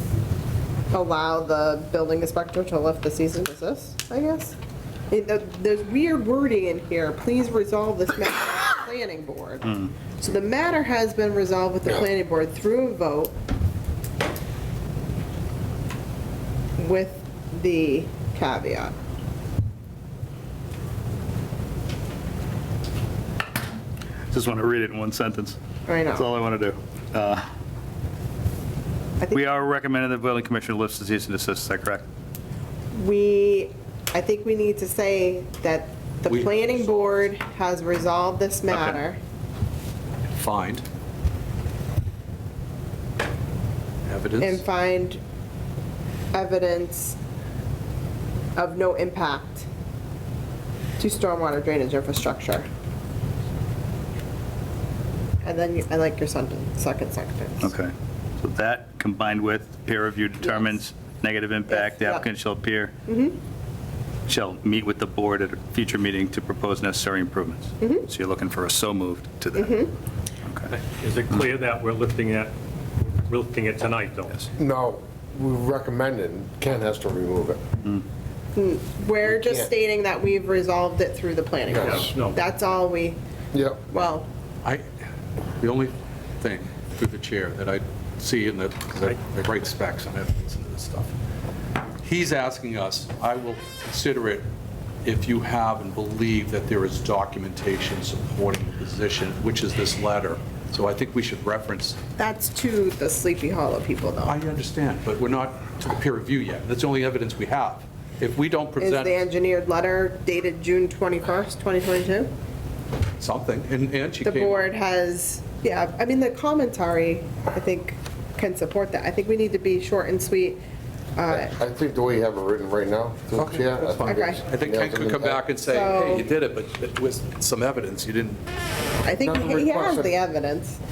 allow the building inspector to lift the cease and desist, I guess. It- the- There's weird wording in here, please resolve this matter with the planning board. Hmm. So the matter has been resolved with the planning board through a vote with the caveat. Just want to read it in one sentence. I know. That's all I want to do. Uh, I think We are recommending the building commission lifts the cease and desist, is that correct? We, I think we need to say that the We- planning board has resolved this matter. Find. and Evidence. find evidence of no impact to stormwater drainage infrastructure. And then, you- I like your sentence, second sentence. Okay. So that combined with peer review determines negative impact, the Yes, Mm-hmm. yeah. applicant shall appear, shall meet with the board at a future meeting to propose necessary improvements. Mm-hmm. So you're looking for a so moved to that. Okay. Is it clear that we're lifting it, we're lifting it tonight, though? No, we recommend it. Ken has to remove it. We're just can't- stating that we've resolved it through the planning board. Yes. No. That's all we, Yep. well, I, the only thing through the chair that I see in the, 'cause I I write specs on evidence and this stuff. He's asking us, I will consider it if you have and believe that there is documentation supporting the position, which is this letter. So I think we should reference that's to the Sleepy Hollow people I though, understand, but we're not to the peer review yet. That's the only evidence we have. If we don't is the present engineered letter dated June 21st, 2022? something, and and she the came... board has, yeah, I mean, the commentary, I think, can support that. I think we need to be short and sweet. Uh, I think the way you have it written right now, through the Okay, chair, that's fine. Okay. I think Ken could come back and say, hey, you did it, but with some evidence, you didn't... I think Nothing he has requested. the evidence.